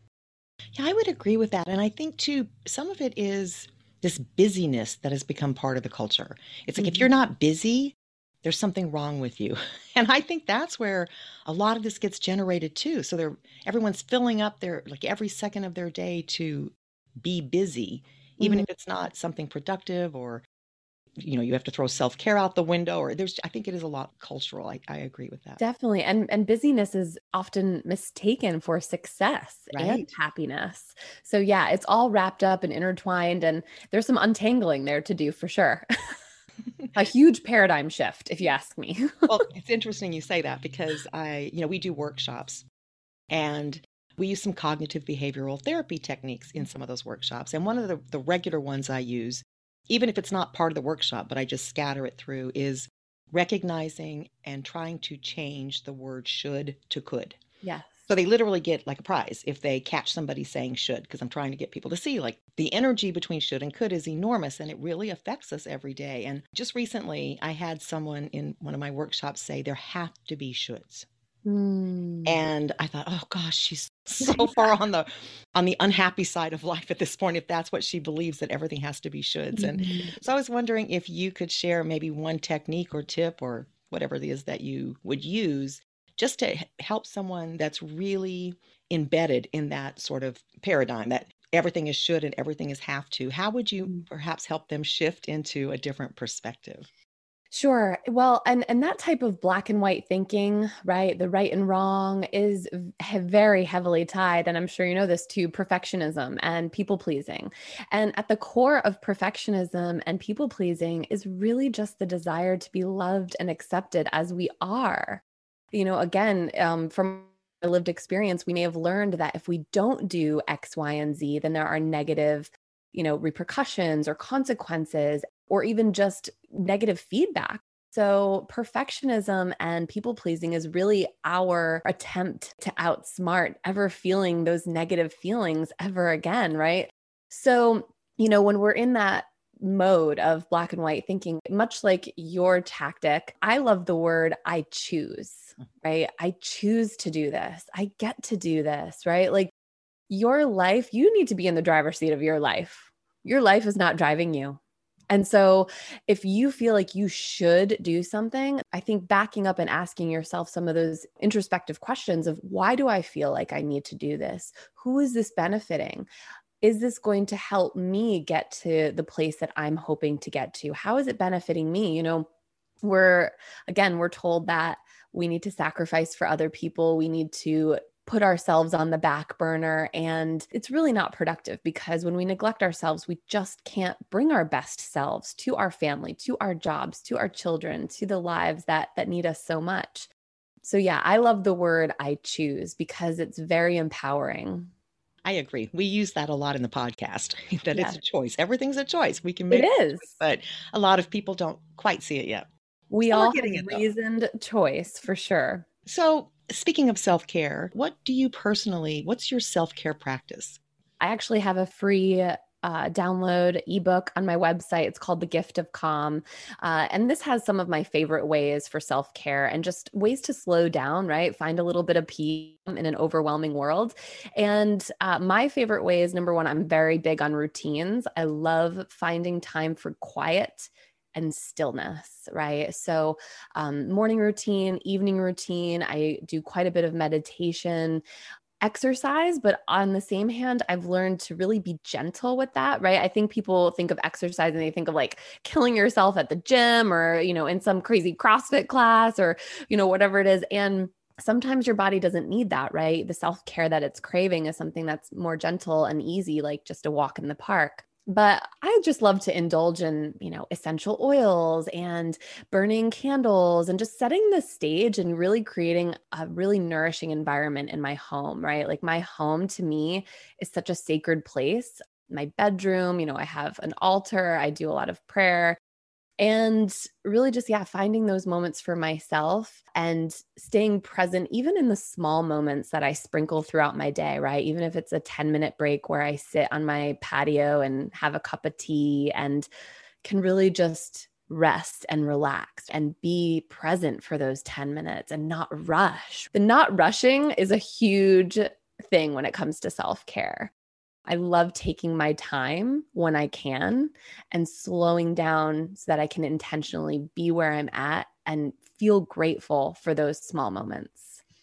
Yeah, I would agree with that. And I think too, some of it is this busyness that has become part of the culture. It's like mm-hmm. if you're not busy, there's something wrong with you. And I think that's where a lot of this gets generated too. So they're everyone's filling up their like every second of their day to be busy, even mm-hmm. if it's not something productive or you know you have to throw self-care out the window or there's i think it is a lot cultural i, I agree with that definitely and and busyness is often mistaken for success right. and happiness so yeah it's all wrapped up and intertwined and there's some untangling there to do for sure a huge paradigm shift, if you ask me. well, it's interesting you say that because I, you know, we do workshops and we use some cognitive behavioral therapy techniques in some of those workshops. And one of the, the regular ones I use even if it's not part of the workshop, but I just scatter it through, is recognizing and trying to change the word should to could. Yes. So they literally get like a prize if they catch somebody saying should, because I'm trying to get people to see like the energy between should and could is enormous and it really affects us every day. And just recently, I had someone in one of my workshops say there have to be shoulds. Mm. And I thought, oh gosh, she's so far on the on the unhappy side of life at this point if that's what she believes that everything has to be shoulds. And Mhm. so I was wondering if you could share maybe one technique or tip or whatever it is that you would use just to help someone that's really embedded in that sort of paradigm that everything is should and everything is have to. How would you Mm. perhaps help them shift into a different perspective? Sure. Well, and and that type of black and white thinking, right? The right and wrong is very heavily tied and I'm sure you know this to perfectionism and people pleasing. And at the core of perfectionism and people pleasing is really just the desire to be loved and accepted as we are. You know, again, um, from a lived experience, we may have learned that if we don't do X, Y, and Z, then there are negative, you know, repercussions or consequences or even just negative feedback. So, perfectionism and people pleasing is really our attempt to outsmart ever feeling those negative feelings ever again, right? So, you know, when we're in that mode of black and white thinking, much like your tactic, I love the word I choose, mm. right? I choose to do this. I get to do this, right? Like your life, you need to be in the driver's seat of your life. Your life is not driving you. And so, if you feel like you should do something, I think backing up and asking yourself some of those introspective questions of why do I feel like I need to do this? Who is this benefiting? Is this going to help me get to the place that I'm hoping to get to? How is it benefiting me? You know, we're again, we're told that we need to sacrifice for other people. We need to put ourselves on the back burner. And it's really not productive because when we neglect ourselves, we just can't bring our best selves to our family, to our jobs, to our children, to the lives that that need us so much. So yeah, I love the word I choose because it's very empowering. I agree. We use that a lot in the podcast that Yeah. it's a choice. Everything's a choice. We can make It is. choice, but a lot of people don't quite see it yet. We we're all getting have it, though. reasoned choice for sure. So, speaking of self care, what do you personally, what's your self care practice? I actually have a free uh, download ebook on my website. It's called The Gift of Calm. Uh, and this has some of my favorite ways for self care and just ways to slow down, right? Find a little bit of peace in an overwhelming world. And uh, my favorite way is number one, I'm very big on routines. I love finding time for quiet and stillness, right? So, um, morning routine, evening routine, I do quite a bit of meditation exercise but on the same hand i've learned to really be gentle with that right? I think people think of exercise and they think of like killing yourself at the gym or you know in some crazy crossfit class or you know whatever it is and sometimes your body doesn't need that right? The self-care that it's craving is something that's more gentle and easy like just a walk in the park but I just love to indulge in, you know, essential oils and burning candles and just setting the stage and really creating a really nourishing environment in my home, right? Like my home to me is such a sacred place. My bedroom, you know, I have an altar, I do a lot of prayer. And really just, yeah, finding those moments for myself and staying present, even in the small moments that I sprinkle throughout my day, right? Even if it's a 10 minute break where I sit on my patio and have a cup of tea and can really just rest and relax and be present for those 10 minutes and not rush. The not rushing is a huge thing when it comes to self care. I love taking my time when I can and slowing down so that I can intentionally be where I'm at and feel grateful for those small moments.